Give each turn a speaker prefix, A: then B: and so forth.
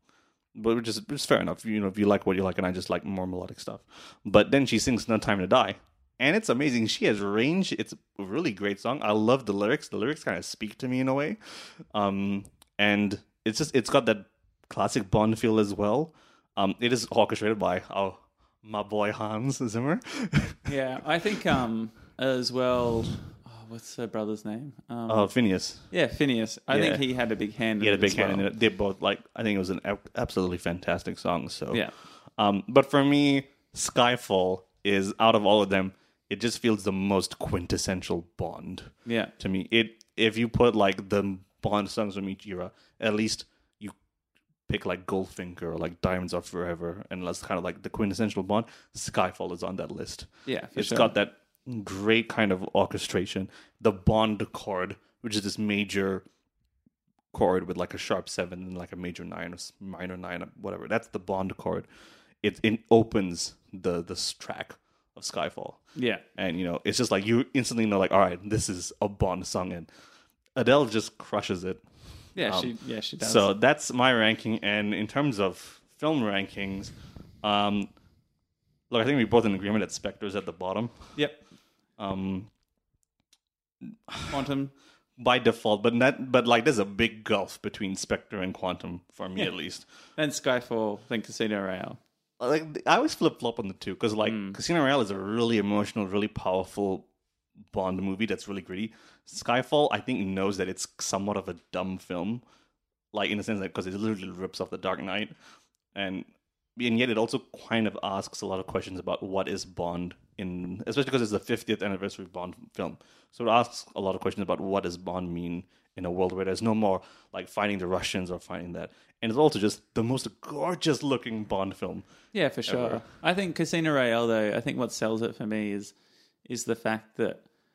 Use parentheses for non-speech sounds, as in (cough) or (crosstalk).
A: but which is which is fair enough. You know, if you like what you like, and I just like more melodic stuff. But then she sings "No Time to Die," and it's amazing. She has range. It's a really great song. I love the lyrics. The lyrics kind of speak to me in a way, um, and it's just it's got that classic Bond feel as well. Um, it is orchestrated by oh, my boy Hans Zimmer.
B: yeah, I think um as well. Oh, what's her brother's name?
A: (laughs)
B: Um,
A: uh, Phineas.
B: yeah, Phineas. I
A: yeah.
B: think he had a big hand.
A: He had a big
B: as
A: hand
B: well.
A: in it. They both like I think it was an ab- absolutely fantastic song. So
B: Yeah.
A: Um, but for me, Skyfall is out of all of them, it just feels the most quintessential Bond
B: Yeah,
A: to me. It if you put like the Bond songs from each era, at least you pick like Goldfinger or like Diamonds Are Forever, and that's kind of like the quintessential Bond. Skyfall is on that list.
B: yeah. For
A: It's
B: sure.
A: got that great kind of orchestration, the bond chord, which is this major chord with like a sharp seven and like a major nine or s- minor nine, whatever. That's the bond chord. It it opens the this track of Skyfall,
B: yeah.
A: and you know it's just like you instantly know like all right, this is a Bond song, and Adele just crushes it.
B: Yeah, she yeah she does.
A: Um, So that's my ranking. And in terms of film rankings, um, look, I think we both in agreement that Spectre's at the bottom.
B: yep,
A: Um,
B: Quantum.
A: by default, but not but like there's a big gulf between Spectre and Quantum for me at least.
B: Then Skyfall, then Casino Royale.
A: Like I always flip flop on the two because like Casino Royale is a really emotional, really powerful Bond movie that's really gritty. Skyfall, I think, knows that it's somewhat of a dumb film, like in a sense that because it literally rips off The Dark Knight, and and yet it also kind of asks a lot of questions about what is Bond in, especially because it's the 50th anniversary Bond film. So it asks a lot of questions about what does Bond mean in a world where there's no more like finding the Russians or finding that, and it's also just the most gorgeous looking Bond film.
B: Yeah, for sure. I think Casino Royale, though, I think what sells it for me is is the fact that